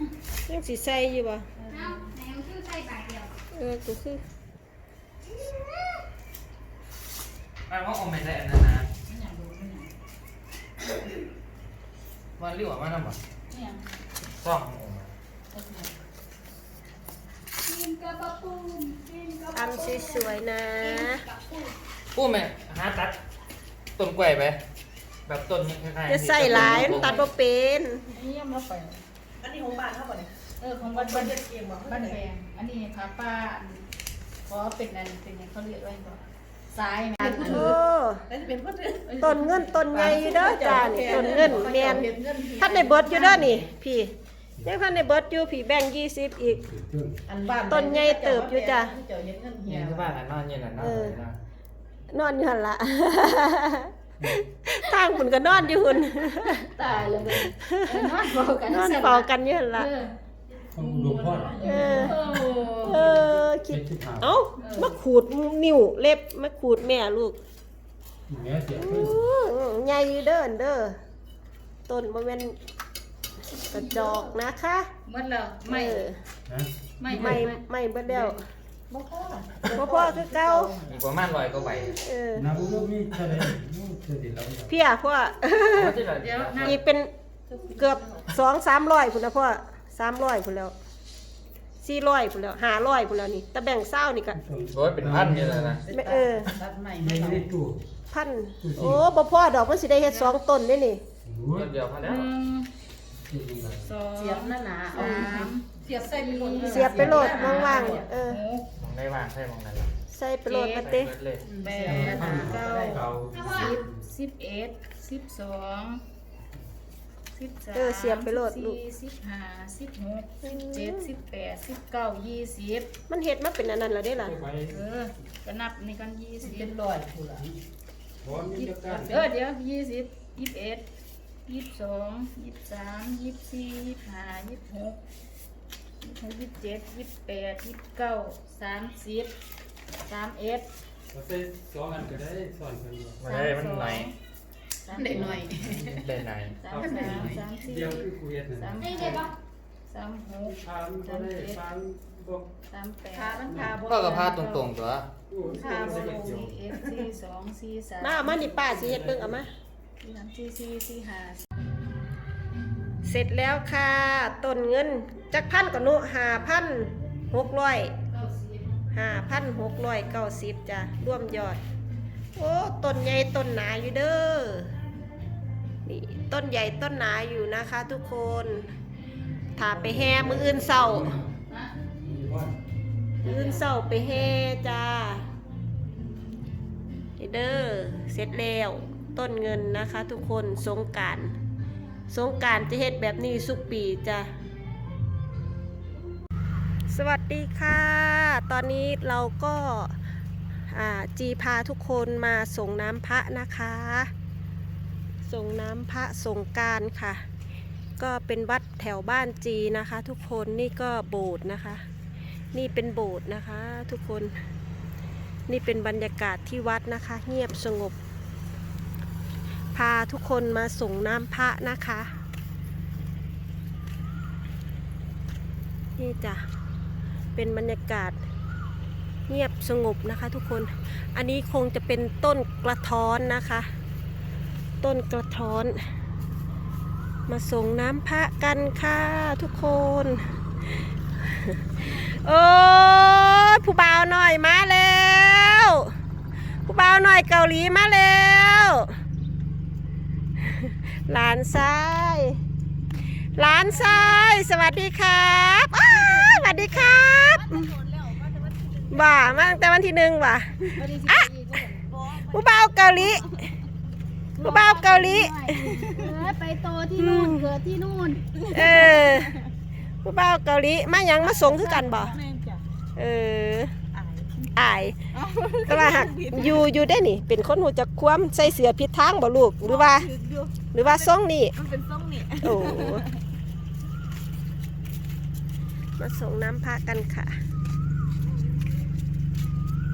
ยังสีใส่อยู่บ่เอาไหนมันคือใส่บาทเดียวเออกูคือแม่ว่าอมไม่ได้อันนั้นนะไม่อยากดูไม่อยากวันริ้วว่ามันน่ะบ่เนี่ยซ่องอมมากินกระปะปูนกินกระปะทำสวยๆนะ ปู้แม่หาตัดต้นกล้วยไป แบบต้นนี้คล้ายๆจะใส่หลายมันตัดบ่เป็นนี่ยังมาไปอันนี้ของบ้านเท่าไหร่เออของบ้าบ้านนบ้าบ้านนเย็ดเกมบอกบ้านแพงอันนี้พาป้าเพราะเป็นนั่นเป็นยังเขาเรียกว่าอย่างไรซ้ายแม่โอ้แล้วจะเป็นคนอื่นต้นเงินต้นใหญ่อยู่เด้อจ้านี่ต้นเงินแม่นท่านในเบิดอยู่เด้อนี่ พี่ยังท่านในเบิดอยู่พี่แบ่ง20อีกเกิดขึ้นอันบ้านต้นใหญ่เติบอยู่จ้ะเจ้าเย็ดเงินเฮีเนี่ยยคือบ้านน่ะนอนเย็นน่ะนอนเลยนะนอนอยู่หั่นละ ทางคุณก็นอนอยู่หุ่นตายเลยเว้ยเออนอนเฝ้ากันนอนเฝ้ากันอยู่หั่นละเออต้องดูพ่อเออโอ้เออคิเจ็ดดสิบห้าเอ้ามาขูดนิ้วเล็บมาขูดแม่ลูกแม่เสียขึ้นอื้อใหญ่อยู่เด้อเด้อต้นบ่แม่นกระจอกนะคะหมดแล้วไม่เออนะไม่ไม่ไม่เบิดแล้ว บ่พอบ่พอคือเก่ามีประมาณร้อยกว่าใบเออน้ำลูกนี่เท่าไหร่ลูกเท่าไหร่แล้วเนี่ยเพี่ยพ่อว่าที่เราเดี๋ยวนะอีกเป็นเกือบสองสามร้อยพุ่นแล้วพ่อสามร้อยพุ่นแล้วสี่ร้อยพุ่นแล้วห้าร้อยพุ่นแล้วนี่แต่แบ่งเศร้านี่ก็โอ้ยเป็นพันนี่เลยนะไม่เออตัดใหม่ไม่ไม่ได้ตู้พันโอ้บ่พ่อดอกมันสิได้เฮ็ดสองต้นเด้นี่โอ้ยเดียวพันหแล้วนึ่งที่ยังไงสองเสียบหน้าหนาเอาสามเสียบใส่ไปหมดเสียบไปโหลดว่างๆเออหกมอง ได้วางใช่มองได้ละใส่ไปโหลดมาใส่เต้เบิดเลยแปเสียบดหน้าหนาเก้าเก่าสิบสิบเอ็ดสิบสองสิบสามเออเสียบไปโหลดลูกสี่สิบห้าสิบหกสิบเจ็ดสิบแปดสิบเก้ายี่สิบมันเฮ็ดมาเป็นอันนั้นแล้วเด้ล่ะไปเออก็นับในกันยี่สิบเป็นรอยผู้ละบอลนี่จะกันเดี๋ยวเดี๋ยวยี่สิบยี่สิบเอ็ดยี่สิบสองยี่สิบสามยี่สิบสี่ยี่สิบห้ายี่สิบหก ยี่สิบหกยี่สิบเจ็ดยี่สิบแปดยี่สิบเก้าสามสิบสามเอ็ดเราใส่สองอันก็ได้สอนกันมาได้มันหน่อยสามเด็กหน่อยได้ไหนสามสามสามสี่เดียวคือคุยกันสามนะได้เจ็ไงดปะสามหกทานก็ได้ทานบอกสามแปดพามันพาบ่ก็กระพาตรงๆตัวโอ้ยห้าใส่หกเดียวสี่เอ็ดสี่สองสี่สามมาเอามานี่ป้าสิเฮ็ดเบิ่งเอามาสี่สามสี่สี่สี่ห้า เสร็จแล้วค่ะต้นเงินจักพันก็นุห้าพันหกร้อยห้าพันหกร้อยเก้าสิบจ้ะร่วมยอด โอ้ต้นใหญ่ต้นหนาอยู่เด้อนี่ต้นใหญ่ต้นหนาอยู่นะคะทุกคนถ้าไปแห่มืออื่นเศร้ามืออื่นเศร้าไปแห่จ้านี่เด้อเสร็จแล้วต้นเงินนะคะทุกคนสงการ สงการจะเฮ็ดแบบนี้สุกปีจ้ะสวัสดีค่ะ ตอนนี้เราก็จีพาทุกคนมาส่งน้ำพระนะคะ ส่งน้ำพระสงการค่ะ ก็เป็นวัดแถวบ้านจีนะคะ ทุกคนนี่ก็โบสถ์นะคะ นี่เป็นโบสถ์นะคะ ทุกคนนี่เป็นบรรยากาศที่วัดนะคะ เงียบสงบ พาทุกคนมาส่งน้ำพระนะคะ นี่จ้ะ เป็นบรรยากาศเงียบสงบนะคะทุกคน อันนี้คงจะเป็นต้นกระท้อนนะคะ ต้นกระท้อน มาส่งน้ำพระกันค่ะทุกคน โอ้ผู้บ่าวหน่อยมาแล้ว ผู้บ่าวหน่อยเกาหลีมาแล้ว หลานซ้ายหลานซ้ายสวัสดีครับอ้าวสวัสดีครับบ่ามาตั้งแต่วันที่หนึ่งว่ะอะผู้บ่าวเกาหลีผู้บ่าวเกาหลีเออไปโตที่นู่นเกิดที่นู่นเออผู้บ่าวเกาหลีมาหยังมาส่งคือกันบ่แม่นจ้ะเอออายแต่ว่าหักอยู่อยู่ได้นี่ เป็นคนหูจักความใส่เสื้อผิดทางบ่ลูกหรือว่าถึกอยู่ห รือว่าทรงนี่ มันเป็นทรงนี่โอ้มาส่งน้ำพระกันค่ะ